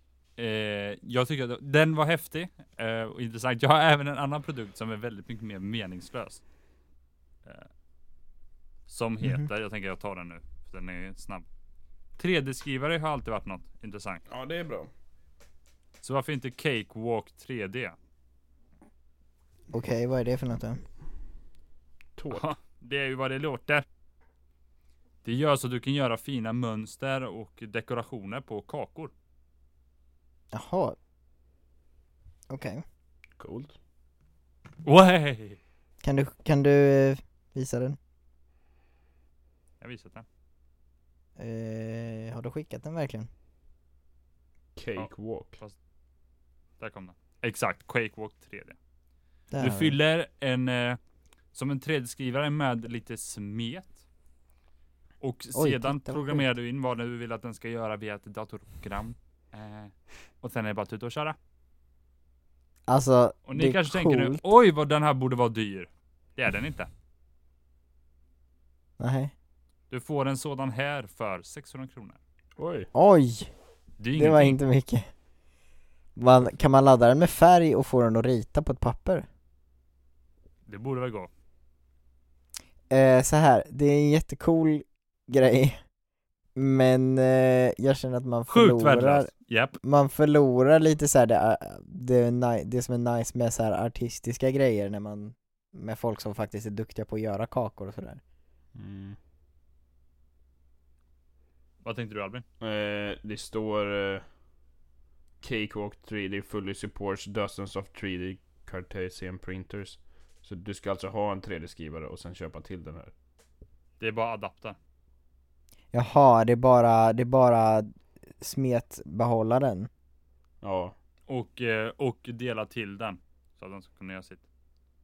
Eh, jag tycker att den var häftig eh, och intressant. Jag har även en annan produkt som är väldigt mycket mer meningslös. Eh, som Mhm. heter, jag tänker jag tar den nu, för den är snabb. 3D-skrivare har alltid varit något intressant. Ja, det är bra. Så varför inte Cakewalk 3D? Okej, vad är det för något då? Tår. Ja, det är ju vad det låter. Det gör så att du kan göra fina mönster och dekorationer på kakor. Jaha. Okej. Coolt. Way! Kan du, kan du eh, visa den? Jag visar den. Eh, har du skickat den verkligen? Cakewalk. Där kom den. Exakt, Cakewalk 3D. Där Du har vi den. fyller en, eh, som en 3D-skrivare med lite smet. Och Oj, sedan titta vad programmerar du in vad du vill att den ska göra via ett datorprogram. Eh, och sen är det bara att tuta och köra. Alltså, Och det ni är kanske coolt. tänker nu, oj vad den här borde vara dyr. Det är den inte. Nej. Du får en sådan här för 600 kronor. Oj. Oj! Det är Det var ingenting. inte mycket. Man, kan man ladda den med färg och få den att rita på ett papper? Det borde väl gå. Eh, så här, det är en jättecool grej. Men eh, jag känner att man Sjukt förlorar, värdelöst. Japp. man förlorar lite så här det, eh, det, ni- det som är nice med så här artistiska grejer när man, med folk som faktiskt är duktiga på att göra kakor och sådär. Mm. Vad tänkte du Albin? Eh, det står... Eh, Cakewalk 3D fully supports dozens of 3D Cartesian printers. Så du ska alltså ha en 3D-skrivare och sen köpa till den här. Det är bara adapter. Jaha, det är bara, det är bara smetbehållaren. Ja. Och, eh, och dela till den. Så att den ska kunna göra sitt.